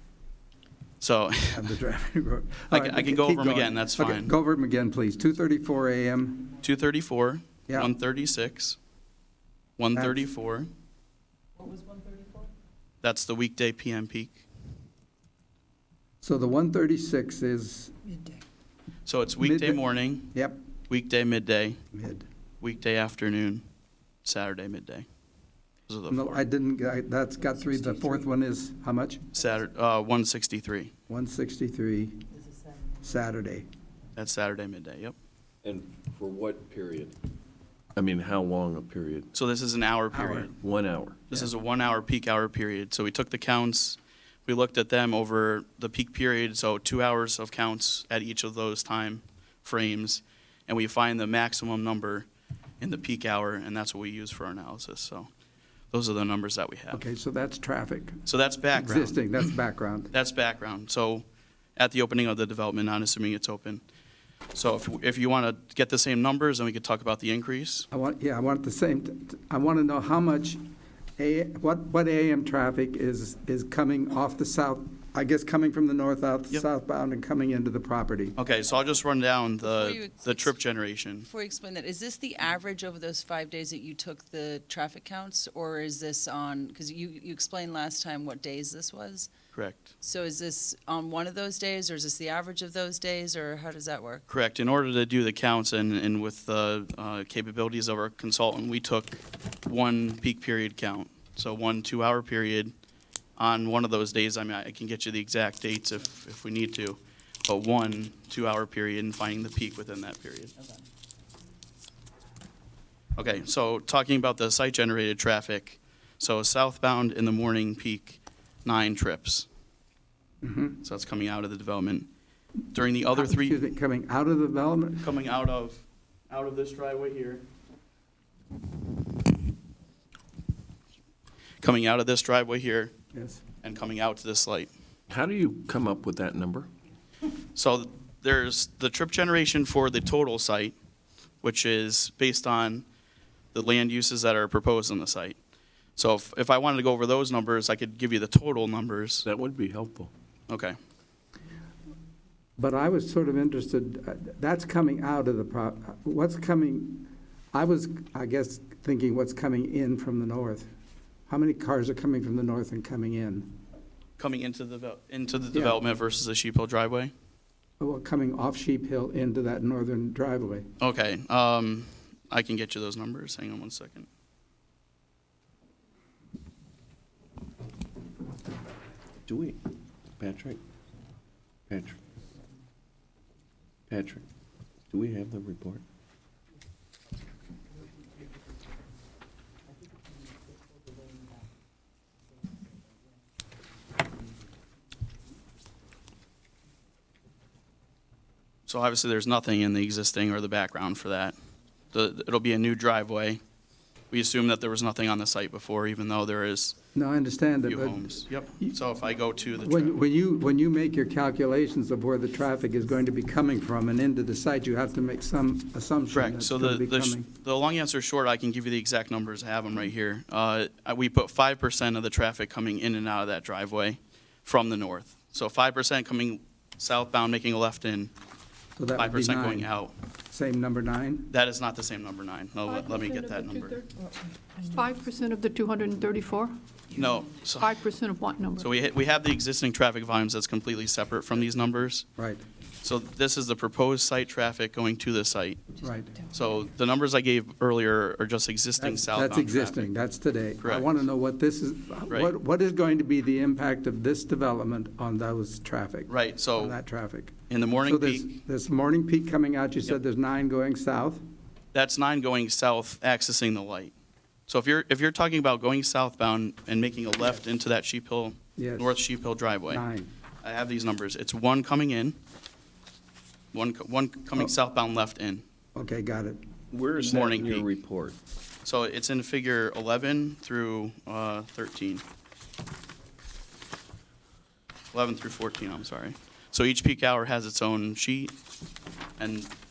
So, Have the traffic report. I All can- right, I can okay, go keep over 'em going. again, that's Okay, fine. Go over them again, please. 2:34 a.m. two thirty-four, Yeah. one thirty-six, one thirty-four. What was one thirty-four? That's the weekday PM peak. So the 136 is, So it's weekday Midday. morning, yep, weekday midday, mid. weekday afternoon, Saturday midday. Those are the No, I four. didn't, I- that's got three. The fourth one is, how much? Saturday, uh, one sixty-three. 163 Saturday. That's Saturday midday, yep. And for what period? I mean, how long a period? So this is an hour period. One hour. This is a one-hour peak hour period. So we took the counts, we looked at them over the peak period, so two hours of counts at each of those time frames, and we find the maximum number in the peak hour, and that's what we use for our analysis. So those are the numbers that we have. Okay, so that's traffic. So that's background. Existing, that's background. That's background. So at the opening of the development, not assuming it's open. So if, if you want to get the same numbers, then we could talk about the increase. I want, yeah, I want the same, t- t- I want to know how much, A- what, what AM traffic is, is coming off the south, I guess coming from the north out, Yep. southbound and coming into the property? Okay, so I'll just run down Before the, you- the trip generation. Before you explain that, is this the average over those five days that you took the traffic counts? Or is this on, because you, you explained last time what days this was? Correct. So is this on one of those days, or is this the average of those days, or how does that work? Correct. In order to do the counts and, and with the uh, capabilities of our consultant, we took one peak period count. So one two-hour period on one of those days. I mean, I can get you the exact dates if, if we need to. But one two-hour period and finding the peak within that period. Okay, so talking about the site-generated traffic. So southbound in the morning peak, nine trips. So that's coming out of the development. During the other three Excuse me, coming out of the development? coming out of, out of this driveway here. Coming out of this driveway here Yes. and coming out to this light. How do you come up with that number? So there's the trip generation for the total site, which is based on the land uses that are proposed on the site. So if, if I wanted to go over those numbers, I could give you the total numbers. That would be helpful. Okay. But I was sort of interested, uh, that's coming out of the prop, what's coming, I was, I guess, thinking what's coming in from the north. How many cars are coming from the north and coming in? Coming into the, devel- into the Yeah. development versus the Sheep Hill driveway. Well, coming off Sheep Hill into that northern driveway. Okay, um, I can get you those numbers. Hang on one second. Do we? Patrick? Patrick? Patrick, do we have the report? So obviously, there's nothing in the existing or the background for that. The, it'll be a new driveway. We assume that there was nothing on the site before, even though there is No, I a understand it, few but homes. Yep. So if I go to the, when, tra- when you, when you make your calculations of where the traffic is going to be coming from and into the site, you have to make some assumption that correct. it's So going the, to be the, sh- coming. the long answer short, I can give you the exact numbers. I have them right here. Uh, I- we put five percent of the traffic coming in and out of that driveway from the north. So five percent coming southbound, making a left in, So that five would be percent going nine. out. Same number nine? That is not the same number nine. No, let, let me get that number. Five percent of the two hundred and thirty-four? No. So Five percent of what number? So we, ha- we have the existing traffic volumes that's completely separate from these numbers. Right, So this is the proposed site traffic going to the site. right. So the numbers I gave earlier are just existing That's southbound that's traffic. existing, that's today. I Correct. want to know what this is, what, what is going to be the impact of this development on those traffic? Right, On so that traffic. in the So morning there's, peak, there's morning peak coming out, you Yep. said there's nine going south? that's nine going south accessing the light. So if you're, if you're talking about going southbound and making a left into that Sheep Hill, Yes. North Sheep Hill driveway. Nine. I have these numbers. It's one coming in, one, co- one coming Oh. southbound left in. Okay, got it. Where is that in Morning your peak. report? So it's in figure 11 through uh, 13. 11 through 14, I'm sorry. So each peak hour has its own sheet, and